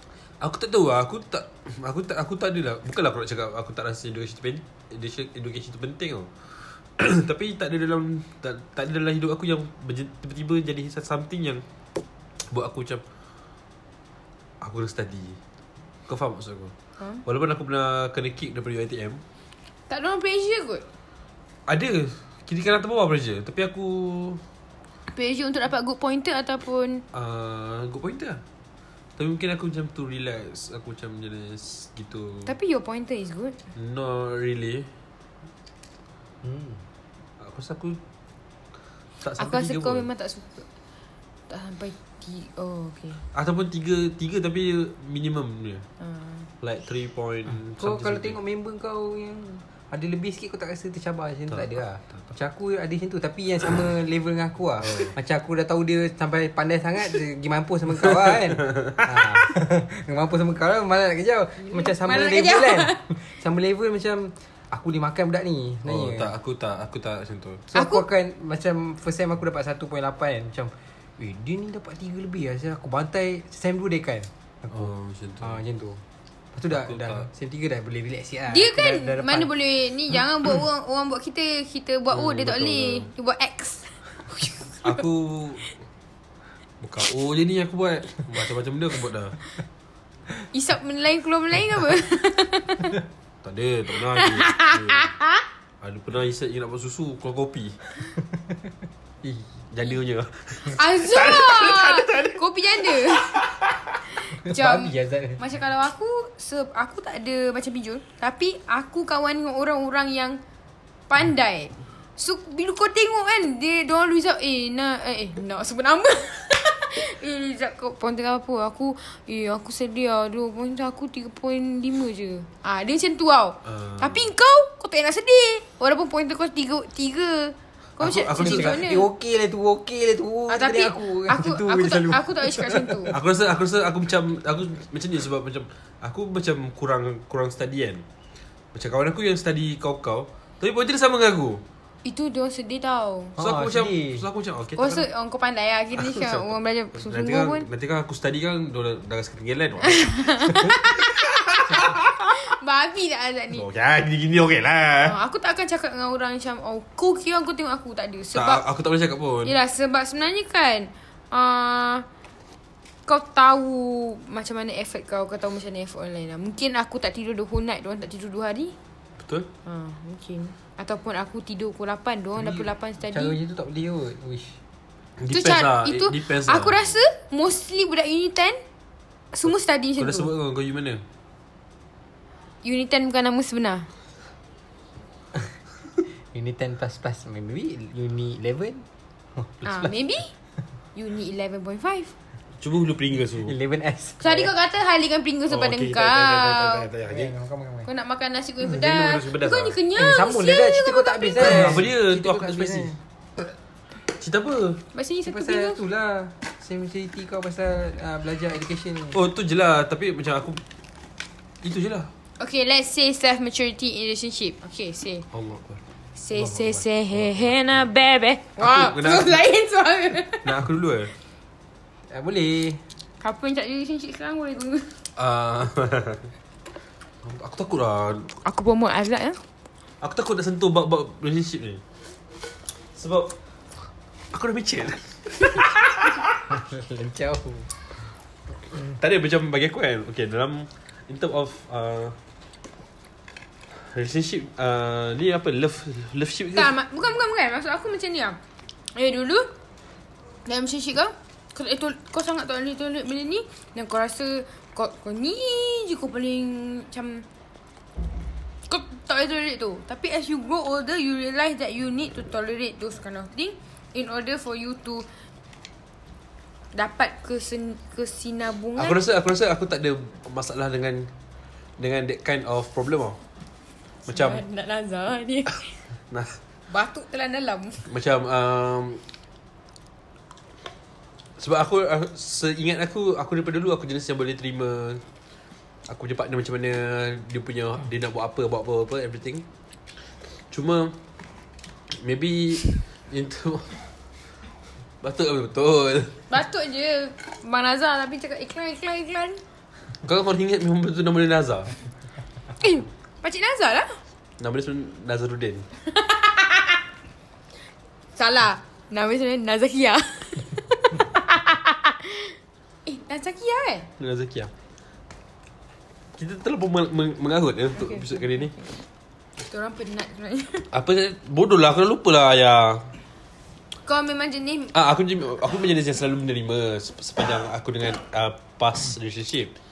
aku tak tahu lah, aku tak aku tak aku tak adalah bukanlah aku nak cakap aku tak rasa education tu pen- education, education tu penting tau. Tapi tak ada dalam tak, tak ada dalam hidup aku yang berje- tiba-tiba jadi something yang buat aku macam aku kena study. Kau faham maksud aku? Huh? Walaupun aku pernah kena kick daripada UiTM, Tak ada orang pressure kot. ada kiri kanan terbawa pressure. Tapi aku Pressure untuk dapat good pointer ataupun uh, good pointer lah. Tapi mungkin aku macam tu relax. Aku macam jenis gitu. tapi your pointer is good. Not really. Hmm. Aku rasa aku tak Aku sampai rasa tiga kau pun. memang tak suka. Tak sampai ti Oh, okay. Ataupun tiga, tiga tapi minimum dia. Ah. Like three point Kau something, kalau something. tengok member kau yang ada lebih sikit kau tak rasa tercabar macam tu Tak, tak ada lah. tak, Oh, ya. tak. Macam aku ada macam tu tapi yang sama level dengan aku lah. Macam aku dah tahu dia sampai pandai sangat dia pergi mampus sama kau lah kan. ha. Pergi mampus sama kau lah malah nak kejau. Macam sama Malah nak level kejau. kan. sama level macam aku boleh makan budak ni eh. sebenarnya. Oh, tak, aku tak, aku tak macam tu. So aku, aku akan Macam first time aku dapat 1.8 kan Macam Eh dia ni dapat 3 lebih lah Saya aku bantai Sem 2 dia kan Aku Oh, macam tu. ha, Macam tu Lepas tu dah, Aku dah tak. Sem 3 dah boleh relax sikit lah Dia Aku kan dah, dah mana boleh ni jangan buat orang orang buat kita kita buat oh Hmm, dia tak betul, boleh. betul. Dia buat X. Aku Bukan oh je ni aku buat Macam-macam benda aku buat dah Isap Melayu keluar Melayu ke apa? Tak ada Tak pernah je Ada pernah isap je nak buat susu Keluar kopi Ih, Janda punya Azab. Kopi janda. Macam Babi Azad ni. macam kalau aku se- aku tak ada macam bijul tapi aku kawan dengan orang-orang yang pandai. So bila kau tengok kan dia dia orang Luizab eh nak eh eh, nak sebut nama. eh Luizab kau poin tengah apa? Aku eh aku sedih ah dua poin aku 3.5 je. Ah dia macam tu tau. Ah. Tapi kau kau tak nak sedih. Walaupun poin kau 3 3. Kau Aku- macam aku sedih cakap, kat mana? Eh okey lah tu Okey lah tu Ah, Kita tapi tengok aku kan, aku macam aku, aku tu je tak selalu. aku tak boleh cakap macam tu. Aku rasa aku rasa aku macam aku macam ni sebab macam aku macam kurang kurang study kan. Macam kawan aku yang study kau-kau, tapi point dia sama dengan aku. Itu dia orang sedih tau. So Ah, aku macam sedih. so aku macam okay. Oh, so orang kau pandai lah. Kira ni kan orang belajar Eh, nanti sungguh kan, pun. Nanti kan aku study kan dia dah, dah rasa ketinggalan. Babi tak Azad ni. Oh, jangan gini-gini okey lah. Ah, aku tak akan cakap dengan orang macam, oh kau kira kau tengok aku. Tak ada. Sebab, Tak, aku tak boleh cakap pun. yelah sebab sebenarnya kan, uh, kau tahu macam mana effort kau. Kau tahu macam mana effort online lah. Mungkin aku tak tidur the whole night. Diorang tak tidur dua hari. Betul? Ha, mungkin. Ataupun aku tidur pukul 8. Diorang dah pukul 8 study. Cara macam tu tak boleh kot Wish Itu Depends cara lah. It itu depends aku lah. rasa mostly budak unit 10 semua study Kau macam dah tu. sebut kau, kau you mana? Unit 10 bukan nama sebenar. Uni 10 plus plus Maybe Uni 11 Ah, maybe unit 11.5. Cuba hulu Pringles tu. 11S Tadi kau kata halikan Pringles Oh, kepada okey, kau. tak, tak, tak, tak, tak, tak, tak, okay. Makan, makan, makan. Kau nak makan nasi Hmm, goreng Zeno pedas. nasi pedas Kau lah. ni Eh kenyang. sambung Sial, dah Cerita kau tak habis kan Apa dia? Tu Cerita kau aku tak tak habis, spicy. kan? Cerita apa? Macam ni satu eh. Pasal Pringles. tu lah Same cerita kau pasal uh, Belajar education ni Oh, tu je lah. Tapi macam aku itu je lah. Okay, let's say self maturity in relationship. Okay, say. Allah Akbar. Say, say, say, hey, hey, na, baby. Aku Wah, kena- tu lain suara. Nak aku dulu eh? Ah, boleh. Couple yang tak ada relationship sekarang boleh guna. Uh, aku takut lah. Aku promote Azlat ya. Aku takut nak sentuh bab-bab relationship ni. Sebab aku dah mature. Lencau. tak ada macam bagi aku kan. Okay, dalam in term of uh, relationship uh, ni apa love love ship ke? Tak, ma- bukan, bukan, bukan. Maksud aku macam ni lah. Eh, dulu, dalam relationship kau, kau, eh, tol- kau sangat tak boleh tolerate benda ni. Dan kau rasa, kau, kau ni je kau paling macam... Kau tak boleh tolerate tu. Tapi as you grow older, you realise that you need to tolerate those kind of thing in order for you to dapat kesen, kesinabungan. Aku rasa aku rasa aku tak ada masalah dengan dengan that kind of problem tau. Macam Nak nazar lah ni. nah Batuk telan dalam. Macam um, ah, Sebab aku, aku Seingat aku Aku daripada dulu Aku jenis yang boleh terima Aku punya partner macam mana Dia punya Dia nak buat apa Buat apa apa Everything Cuma Maybe Into Batuk lah betul Batuk je Bang Nazar tapi cakap iklan iklan iklan. Kau kau ingat memang betul nama dia Nazar Eh, Pakcik Nazar lah. Nama dia sebenarnya Nazaruddin Salah. Nama sebenarnya Nazakia. eh, Nazakia eh? Dengan Zakia Kita terlalu meng- meng- mengarut ya, Untuk okay. episod kali ni Diorang penat sebenarnya. Apa Bodoh lah Aku dah lupa lah Ayah Kau memang jenis Ah, aku je- aku punya jenis yang selalu menerima se- sepanjang aku dengan uh, past relationship.